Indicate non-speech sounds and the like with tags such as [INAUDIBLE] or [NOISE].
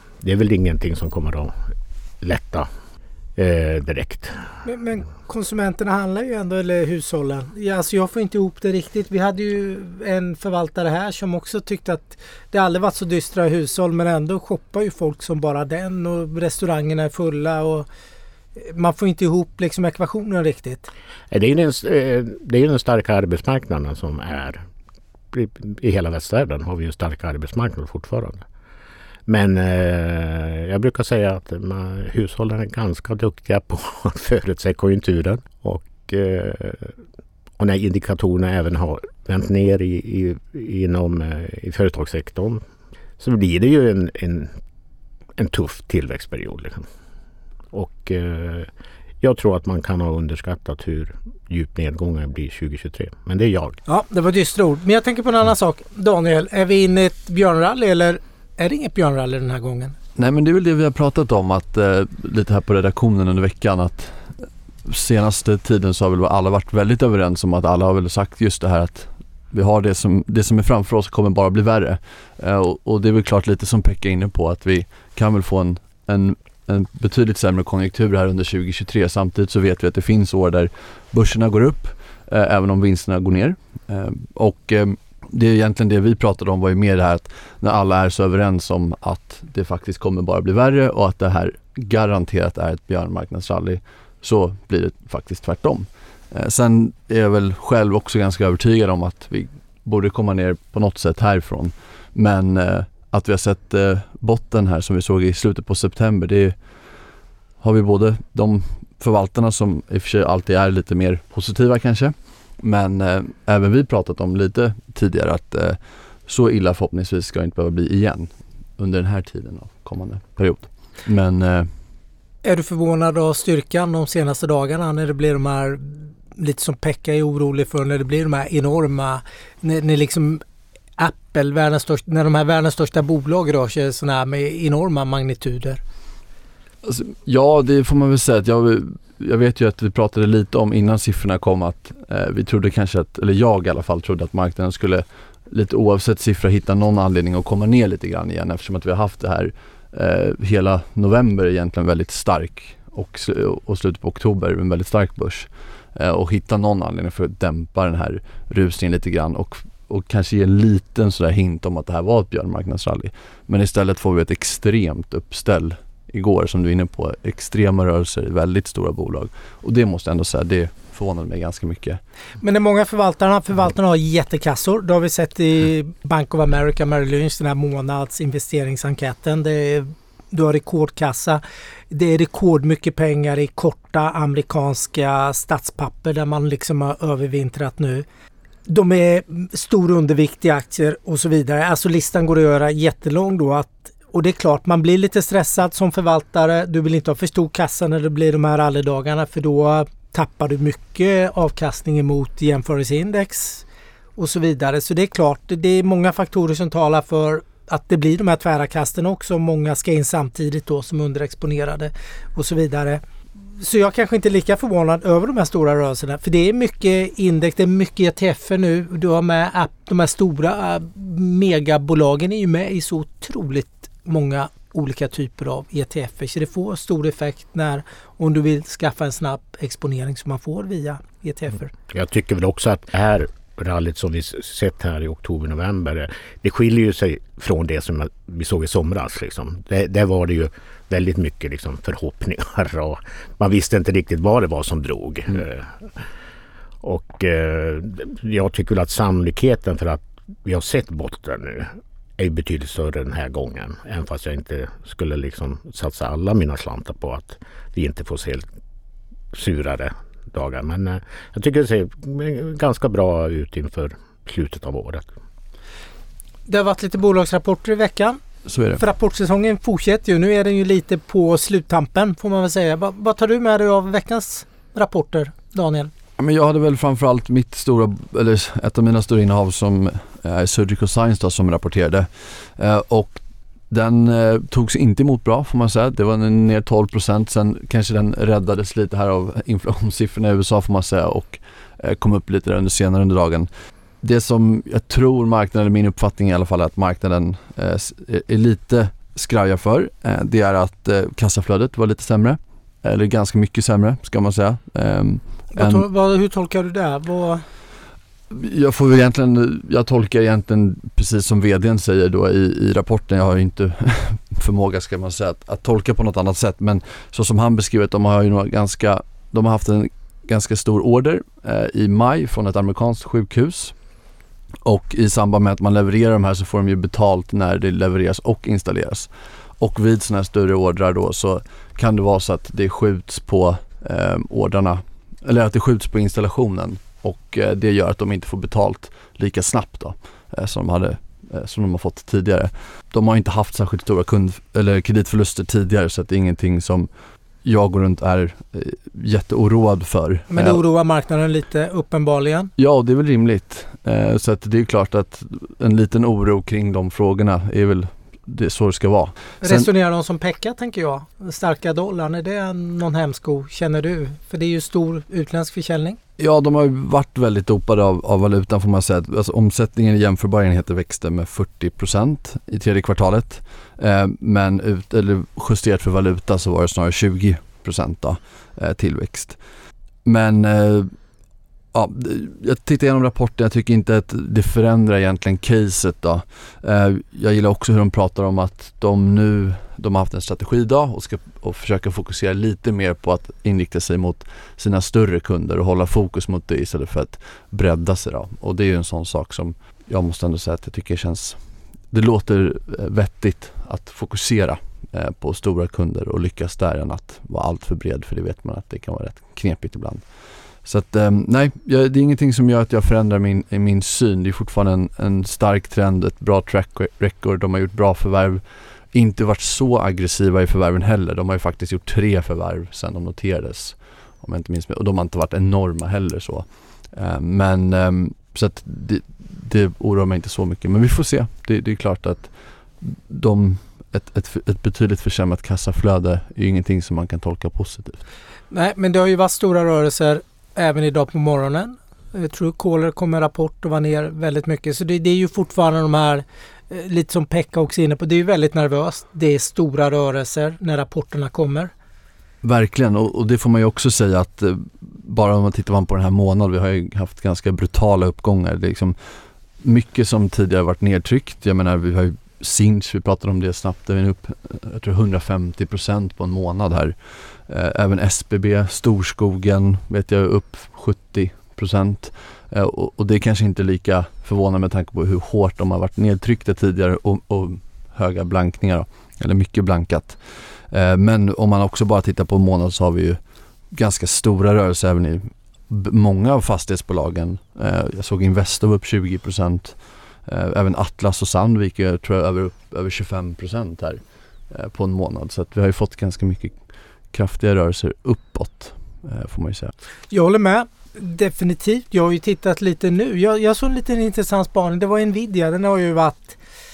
det är väl ingenting som kommer att lätta eh, direkt. Men, men, konsumenterna handlar ju ändå, eller hushållen. Ja, alltså jag får inte ihop det riktigt. Vi hade ju en förvaltare här som också tyckte att det aldrig varit så dystra hushåll men ändå shoppar ju folk som bara den och restaurangerna är fulla. och man får inte ihop liksom ekvationen riktigt. Det är den, eh, det är den starka arbetsmarknaden som är i hela västvärlden har vi en stark arbetsmarknad fortfarande. Men eh, jag brukar säga att man, hushållen är ganska duktiga på [LAUGHS] att förutse konjunkturen. Och, eh, och när indikatorerna även har vänt ner i, i, inom eh, i företagssektorn så blir det ju en, en, en tuff tillväxtperiod. Liksom. Och eh, jag tror att man kan ha underskattat hur djup nedgången blir 2023. Men det är jag. Ja, det var dystra ord. Men jag tänker på en annan mm. sak. Daniel, är vi inne i ett björnrally eller är det inget björnrally den här gången? Nej men det är väl det vi har pratat om att eh, lite här på redaktionen under veckan att senaste tiden så har väl alla varit väldigt överens om att alla har väl sagt just det här att vi har det som, det som är framför oss kommer bara bli värre. Eh, och, och, det är väl klart lite som Pekka är inne på att vi kan väl få en, en, en betydligt sämre konjunktur här under 2023. Samtidigt så vet vi att det finns år där börserna går upp eh, även om vinsterna går ner. Eh, och eh, det är egentligen det vi pratade om var ju mer det här att när alla är så överens om att det faktiskt kommer bara bli värre och att det här garanterat är ett björnmarknadsrally så blir det faktiskt tvärtom. Eh, sen är jag väl själv också ganska övertygad om att vi borde komma ner på något sätt härifrån. Men eh, att vi har sett eh, botten här som vi såg i slutet på september det har vi både de förvaltarna som i och för sig alltid är lite mer positiva kanske men eh, även vi pratat om lite tidigare att eh, så illa förhoppningsvis ska det inte behöva bli igen under den här tiden av kommande period. Men eh, Är du förvånad av styrkan de senaste dagarna när det blir de här lite som Pekka är orolig för när det blir de här enorma, när, när liksom Apple, världens största, när de här världens största bolag rör sig sådana här med enorma magnituder? Alltså, ja, det får man väl säga att jag jag vet ju att vi pratade lite om innan siffrorna kom att eh, vi trodde kanske att, eller jag i alla fall trodde att marknaden skulle lite oavsett siffra hitta någon anledning att komma ner lite grann igen eftersom att vi har haft det här eh, hela november egentligen väldigt stark och, och slutet på oktober en väldigt stark börs eh, och hitta någon anledning för att dämpa den här rusningen lite grann och och kanske ge en liten sådär hint om att det här var ett björnmarknadsrally. Men istället får vi ett extremt uppställ igår som du är inne på. Extrema rörelser i väldigt stora bolag. Och det måste jag ändå säga, det förvånade mig ganska mycket. Men det är många förvaltarna, förvaltarna har jättekassor. Det har vi sett i Bank of America, Merrill Lynch, den här månadsinvesteringsenkäten. Det är, du har rekordkassa. Det är rekordmycket pengar i korta amerikanska statspapper där man liksom har övervintrat nu. De är stor undervikt i aktier och så vidare. Alltså listan går att göra jättelång då. Att, och det är klart, man blir lite stressad som förvaltare. Du vill inte ha för stor kassa när det blir de här rallydagarna för då tappar du mycket avkastning emot jämförelseindex och så vidare. Så det är klart, det är många faktorer som talar för att det blir de här tvära kasten också. Många ska in samtidigt då som underexponerade och så vidare. Så jag kanske inte är lika förvånad över de här stora rörelserna. För det är mycket index, det är mycket ETFer nu. Du har med de här stora äh, megabolagen är ju med i så otroligt många olika typer av ETFer. Så det får stor effekt när om du vill skaffa en snabb exponering som man får via ETFer. Jag tycker väl också att det här rallyt som vi sett här i oktober-november. Det skiljer ju sig från det som vi såg i somras. Liksom. Det, där var det ju väldigt mycket liksom, förhoppningar [LAUGHS] och man visste inte riktigt vad det var som drog. Mm. Eh, och eh, jag tycker att sannolikheten för att vi har sett botten nu är betydligt större den här gången. Även fast jag inte skulle liksom satsa alla mina slantar på att vi inte får se surare dagar. Men eh, jag tycker det ser ganska bra ut inför slutet av året. Det har varit lite bolagsrapporter i veckan. Så är det. För rapportsäsongen fortsätter ju. Nu är den ju lite på sluttampen får man väl säga. Vad, vad tar du med dig av veckans rapporter Daniel? Men jag hade väl framförallt mitt stora, eller ett av mina stora innehav som är Surgical Science då, som rapporterade. Eh, och den eh, togs inte emot bra får man säga. Det var ner 12 procent. Sen kanske den räddades lite här av [LAUGHS] inflationssiffrorna i USA får man säga och eh, kom upp lite där under senare under dagen. Det som jag tror marknaden, eller min uppfattning i alla fall, är att marknaden eh, är lite skraja för. Eh, det är att eh, kassaflödet var lite sämre. Eller ganska mycket sämre ska man säga. Ehm, Ehm, vad, vad, hur tolkar du det? Vad... Jag får väl egentligen, jag tolkar egentligen precis som vdn säger då i, i rapporten. Jag har ju inte [LAUGHS] förmåga ska man säga att, att, tolka på något annat sätt men så som han beskriver de har ju ganska, de har haft en ganska stor order eh, i maj från ett amerikanskt sjukhus och i samband med att man levererar de här så får de ju betalt när det levereras och installeras. Och vid sådana här större ordrar då så kan det vara så att det skjuts på eh, ordrarna eller att det skjuts på installationen och eh, det gör att de inte får betalt lika snabbt då, eh, som, de hade, eh, som de har fått tidigare. De har inte haft särskilt stora kund, eller kreditförluster tidigare så att det är ingenting som jag går runt är jätteoroad för. Men det oroar marknaden lite uppenbarligen? Ja, det är väl rimligt. Så att det är klart att en liten oro kring de frågorna är väl det är så det ska vara. Sen, Resonerar de som Pekka tänker jag? Starka dollarn, är det någon hämsko känner du? För det är ju stor utländsk försäljning. Ja, de har ju varit väldigt dopade av, av valutan får man säga. Alltså, omsättningen i jämförbara enheter växte med 40% i tredje kvartalet. Eh, men ut, eller justerat för valuta så var det snarare 20 då, eh, tillväxt. Men eh, ja, jag tittar igenom rapporten, jag tycker inte att det förändrar egentligen caset då. Eh, jag gillar också hur de pratar om att de nu, de har haft en strategidag och ska och försöka fokusera lite mer på att inrikta sig mot sina större kunder och hålla fokus mot det istället för att bredda sig då. Och det är ju en sån sak som jag måste ändå säga att jag tycker känns, det låter eh, vettigt att fokusera eh, på stora kunder och lyckas där än att vara allt för bred för det vet man att det kan vara rätt knepigt ibland. Så att ehm, nej, jag, det är ingenting som gör att jag förändrar min, min syn. Det är fortfarande en, en stark trend, ett bra track record. De har gjort bra förvärv. Inte varit så aggressiva i förvärven heller. De har ju faktiskt gjort tre förvärv sedan de noterades. Om jag inte minns. Och de har inte varit enorma heller så. Ehm, men ehm, så att det, det oroar mig inte så mycket. Men vi får se. Det, det är klart att de, ett, ett, ett betydligt försämrat kassaflöde är ju ingenting som man kan tolka positivt. Nej, men det har ju varit stora rörelser även idag på morgonen. Eh, Truecaller kom med rapport och var ner väldigt mycket. Så det, det är ju fortfarande de här, eh, lite som Pekka också inne på, det är ju väldigt nervöst. Det är stora rörelser när rapporterna kommer. Verkligen och, och det får man ju också säga att eh, bara om man tittar på den här månaden, vi har ju haft ganska brutala uppgångar. Det liksom, mycket som tidigare varit nedtryckt. Jag menar vi har ju Sinch, vi pratade om det snabbt, är upp jag tror 150% på en månad här. Eh, även SBB, Storskogen vet jag upp 70 procent. Eh, och, det är kanske inte lika förvånande med tanke på hur hårt de har varit nedtryckta tidigare och, och höga blankningar, då, eller mycket blankat. Eh, men om man också bara tittar på månad så har vi ju ganska stora rörelser även i många av fastighetsbolagen. Jag såg Investor upp 20 Eh, även Atlas och Sandvik tror jag över, över 25 här eh, på en månad. Så att vi har ju fått ganska mycket kraftiga rörelser uppåt eh, får man ju säga. Jag håller med. Definitivt. Jag har ju tittat lite nu. Jag, jag såg en liten intressant spaning. Det var Nvidia. Den har ju varit